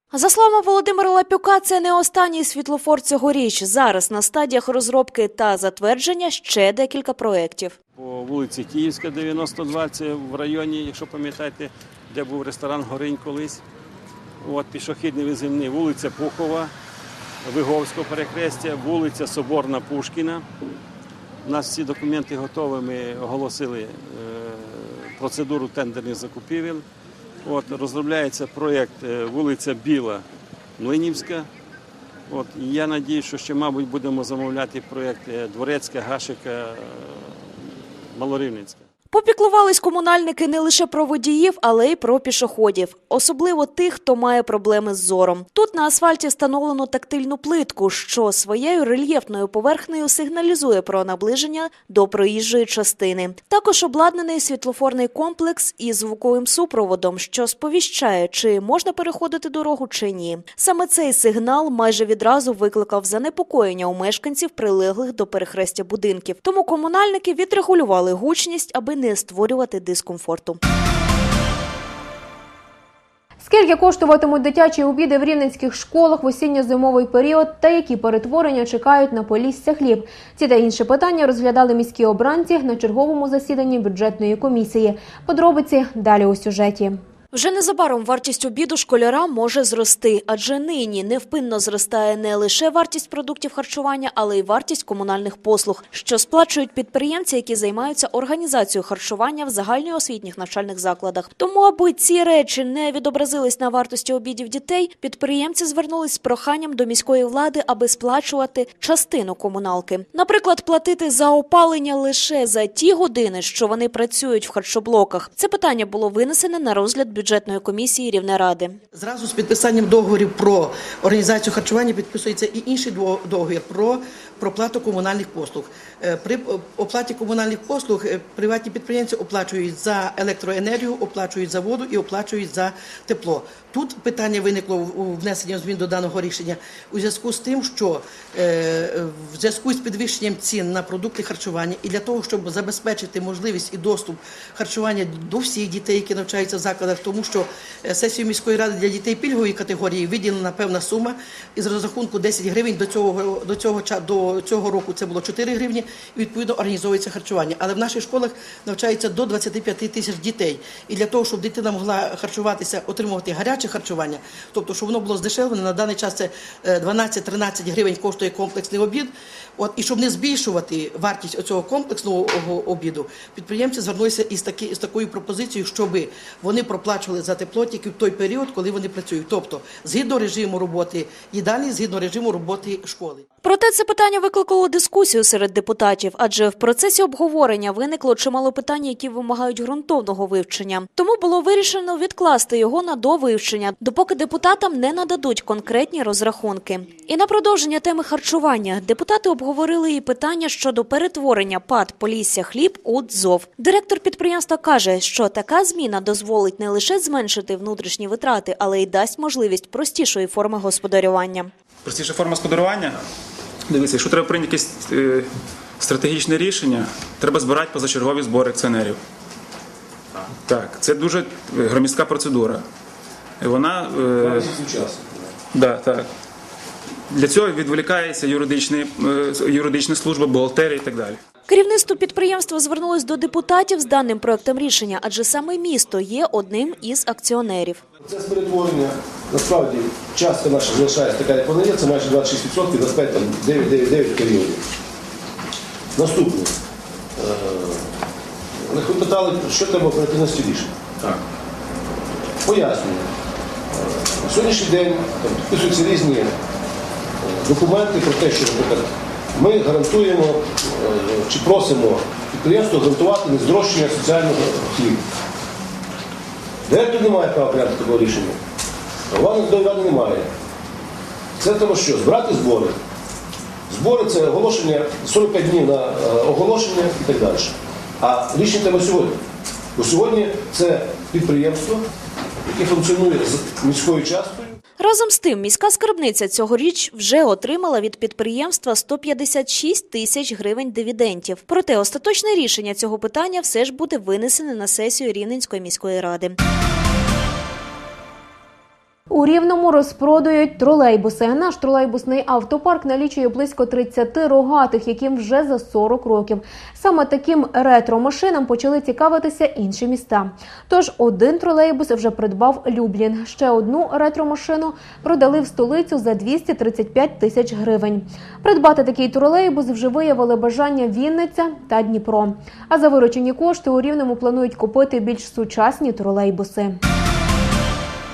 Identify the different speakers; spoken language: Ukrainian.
Speaker 1: За словами Володимира Лапюка, це не останній світлофор цьогоріч. Зараз на стадіях розробки та затвердження ще декілька проєктів.
Speaker 2: По вулиці Київська, 92, це в районі, якщо пам'ятаєте, де був ресторан Горинь колись. От, пішохідний виземний, вулиця Пухова, Виговського перехрестя, вулиця Соборна Пушкіна. У нас всі документи готові, ми оголосили е, процедуру тендерних закупівель. От, розробляється проєкт е, вулиця Біла, Млинівська. От, і я надію, що ще, мабуть, будемо замовляти проєкт е, Дворецька, Гашика, Малорівницька.
Speaker 1: Попіклувались комунальники не лише про водіїв, але й про пішоходів, особливо тих, хто має проблеми з зором. Тут на асфальті встановлено тактильну плитку, що своєю рельєфною поверхнею сигналізує про наближення до проїжджої частини. Також обладнаний світлофорний комплекс із звуковим супроводом, що сповіщає, чи можна переходити дорогу чи ні. Саме цей сигнал майже відразу викликав занепокоєння у мешканців, прилеглих до перехрестя будинків. Тому комунальники відрегулювали гучність, аби не створювати дискомфорту.
Speaker 3: Скільки коштуватимуть дитячі обіди в рівненських школах в осінньо-зимовий період та які перетворення чекають на полісся хліб? Ці та інші питання розглядали міські обранці на черговому засіданні бюджетної комісії. Подробиці далі у сюжеті.
Speaker 1: Вже незабаром вартість обіду школяра може зрости, адже нині невпинно зростає не лише вартість продуктів харчування, але й вартість комунальних послуг, що сплачують підприємці, які займаються організацією харчування в загальноосвітніх навчальних закладах. Тому, аби ці речі не відобразились на вартості обідів дітей, підприємці звернулись з проханням до міської влади, аби сплачувати частину комуналки. Наприклад, платити за опалення лише за ті години, що вони працюють в харчоблоках. Це питання було винесене на розгляд бюджетної комісії Рівнеради.
Speaker 4: Зразу з підписанням договорів про організацію харчування підписується і інший договір про проплату комунальних послуг. Е, При оплаті комунальних послуг е, приватні підприємці оплачують за електроенергію, оплачують за воду і оплачують за тепло. Тут питання виникло у внесенні змін до даного рішення у зв'язку з тим, що е, в зв'язку з підвищенням цін на продукти харчування і для того, щоб забезпечити можливість і доступ харчування до всіх дітей, які навчаються в закладах, тому що е, сесією міської ради для дітей пільгової категорії виділена певна сума із розрахунку 10 гривень до цього до цього до цього року це було 4 гривні. І відповідно організовується харчування. Але в наших школах навчається до 25 тисяч дітей. І для того, щоб дитина могла харчуватися, отримувати гаряче харчування, тобто, щоб воно було здешевлене, на даний час це е, 12-13 гривень коштує комплексний обід. От і щоб не збільшувати вартість оцього комплексного обіду, підприємці звернулися із такі з такою пропозицією, щоб вони проплачували за тепло тільки в той період, коли вони працюють. Тобто, згідно режиму роботи їдальні, згідно режиму роботи школи.
Speaker 1: Проте це питання викликало дискусію серед депутатів, адже в процесі обговорення виникло чимало питань, які вимагають ґрунтовного вивчення. Тому було вирішено відкласти його на довивчення, допоки депутатам не нададуть конкретні розрахунки. І на продовження теми харчування депутати обговорили і питання щодо перетворення ПАД Полісся хліб у ДЗОВ. Директор підприємства каже, що така зміна дозволить не лише зменшити внутрішні витрати, але й дасть можливість простішої форми господарювання.
Speaker 5: Простіша форма господарювання. Дивіться, якщо треба прийняти якесь е, стратегічне рішення, треба збирати позачергові збори акціонерів. Так, це дуже громістка процедура. Вона. Е, да, так. Для цього відволікається юридичні, е, юридична служба, бухгалтерія і так далі.
Speaker 1: Керівництво підприємства звернулось до депутатів з даним проектом рішення, адже саме місто є одним із акціонерів.
Speaker 6: Процес перетворення насправді частка наша залишається така, як вона є, це майже 26%, 25 там 9-9 періодів. Наступне. Е, Ви питали, що треба оперативності рішення.
Speaker 5: Так.
Speaker 6: Пояснюю. Е, На сьогоднішній день підписуються різні е, документи про те, що наприклад, ми гарантуємо е, чи просимо підприємство гарантувати нездорожчання соціального хлібу. Директор не має права прийняти такого рішення. Влада до немає. Це треба що? Збирати збори. Збори це оголошення 45 днів на е, оголошення і так далі. А рішення треба сьогодні. Бо сьогодні це підприємство, яке функціонує з міською часткою.
Speaker 1: Разом з тим, міська скарбниця цьогоріч вже отримала від підприємства 156 тисяч гривень дивідендів. Проте остаточне рішення цього питання все ж буде винесене на сесію Рівненської міської ради.
Speaker 3: У Рівному розпродають тролейбуси. Наш тролейбусний автопарк налічує близько 30 рогатих, яким вже за 40 років. Саме таким ретро-машинам почали цікавитися інші міста. Тож один тролейбус вже придбав Люблін. Ще одну ретро-машину продали в столицю за 235 тисяч гривень. Придбати такий тролейбус вже виявили бажання Вінниця та Дніпро. А за виручені кошти у Рівному планують купити більш сучасні тролейбуси.